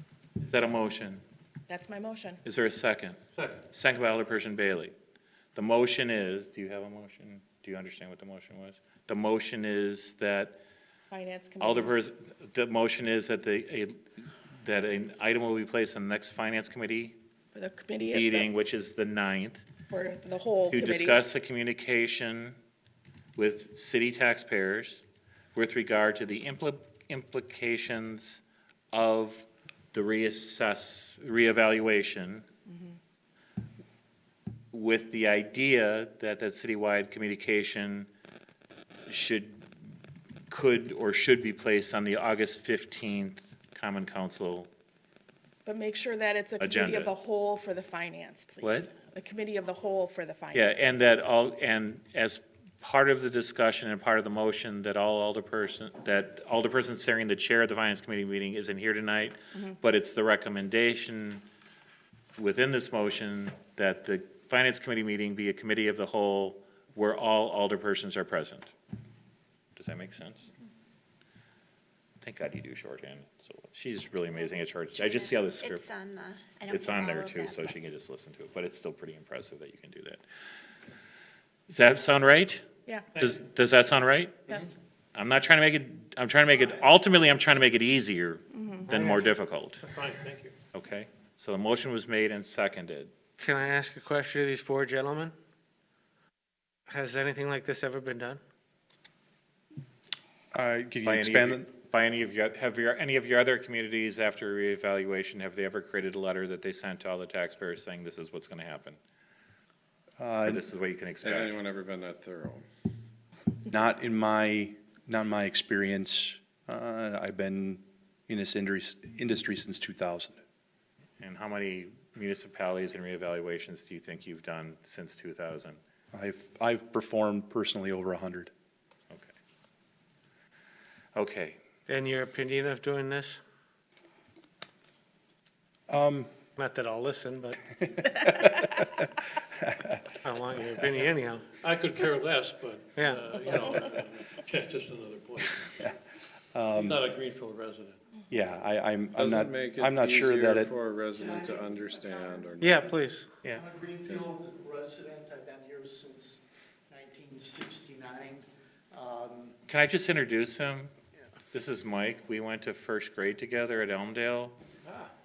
Is that a motion? that's my motion. Is there a second? Second. Second by Alderperson Bailey. The motion is, do you have a motion? Do you understand what the motion was? The motion is that Finance committee. Alderperson, the motion is that the, a, that an item will be placed on the next finance committee For the committee. of the- meeting, which is the 9th, For the whole to committee. discuss the communication with city taxpayers with regard to the impli- implications of the reassess, reevaluation with the idea that that citywide communication should, could or should be placed on the August 15th Common Council. But make sure that it's a committee Agenda. of the whole for the finance, please. What? A committee of the whole for the finance. Yeah, and that all, and as part of the discussion and part of the motion, that all alderperson, that alderperson serving the chair of the finance committee meeting isn't here tonight, but it's the recommendation within this motion that the finance committee meeting be a committee of the whole where all alderpersons are present. Does that make sense? Thank God you do shorthand. So she's really amazing at short. I just see how this script. It's on the, I don't It's have on all there of too, that, so but- she can just listen to it, but it's still pretty impressive that you can do that. Does that sound right? Yeah, Does, does that sound right? yes. I'm not trying to make it, I'm trying to make it, ultimately, I'm trying to make it easier Mm-hmm. than more difficult, Fine, thank you. okay? So the motion was made and seconded. Can I ask a question of these four gentlemen? Has anything like this ever been done? Uh, Could you By any of expand you- By any of your, have your, any of your other communities after reevaluation, have they ever created a letter that they sent to all the taxpayers saying this is what's gonna happen? Or that? this is what you can expect? Has anyone ever been that thorough? Not in my, not in my experience. Uh, I've been in this industry, industry since 2000. And how many municipalities and reevaluations do you think you've done since 2000? I've, I've performed personally over 100. Okay. Okay, And your opinion of doing this? Um, Not that I'll listen, but I want your opinion anyhow. I could care less, but, Yeah. uh, you know, that's just another point. I'm not a Greenfield resident. yeah, I, I'm, I'm not, Doesn't make I'm it not sure that easier it, for a resident to understand or not. Yeah, please. yeah, I'm a Greenfield resident, I've been here since 1969. Um, can I just introduce him? This is Mike, we went to first grade together at Elmdale. Um,